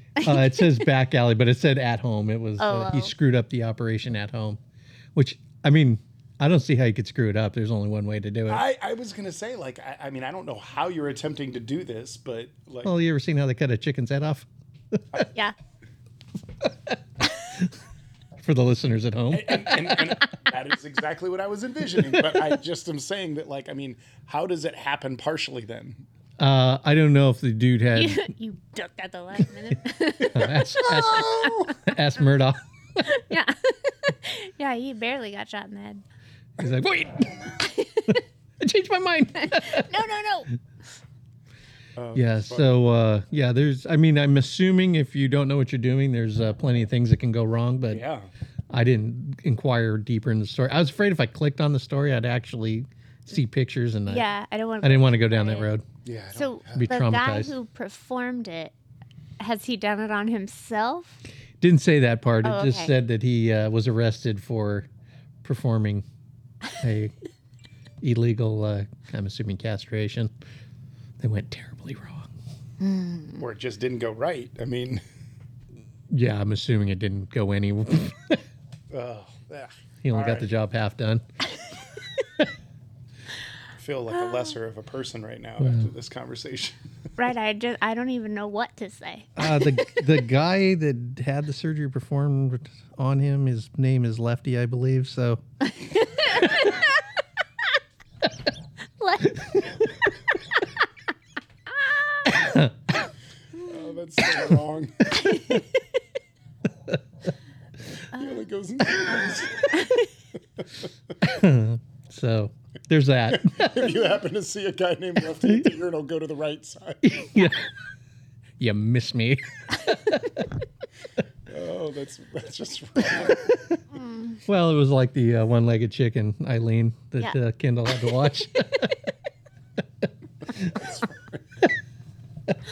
Uh, it says back alley, but it said at home. It was, uh, Oh. he screwed up the operation at home, which, I mean, I don't see how you could screw it up. There's only one way to do it. Uh, I, I was gonna say like I, I mean I don't know how you're attempting to do this, but like well, you ever seen how they cut a chicken's head off Yeah. for the listeners at home? and, and, and that is exactly what I was envisioning. But I just am saying that like I mean how does it happen partially then? Uh, I don't know if the dude had uh, You, you ducked at the last minute. asked ask, ask Murdoch. yeah. yeah, he barely got shot in the head. He's like, wait, I changed my mind. No, no, no. Yeah. So uh, yeah, there's. I mean, I'm assuming if you don't know what you're doing, there's uh, plenty of things that can go wrong. But Yeah. I didn't inquire deeper in the story. I was afraid if I clicked on the story, I'd actually see pictures, and I, Yeah, I don't want I didn't want to go down that road. Yeah. I don't- So Be the guy traumatized. who performed it, has he done it on himself? Didn't say that part. It Oh, just okay. said that he uh, was arrested for performing a illegal. Uh, I'm assuming castration. They went terribly wrong. or it just didn't go right. I mean Yeah, I'm assuming it didn't go any. oh, ugh. he only All got right. the job half done. I feel like a lesser of a person right now after this conversation. Right, I just I don't even know what to say. uh, the the guy that had the surgery performed on him, his name is Lefty, I believe. So Like, Oh, that's so wrong. yeah, that goes into so there's that. If you happen to see a guy named Lefty at the urinal, go to the right side. yeah. You miss me. Oh, that's that's just wrong. Well, it was like the uh, one-legged chicken, Eileen, that Yeah. uh, Kendall had to watch.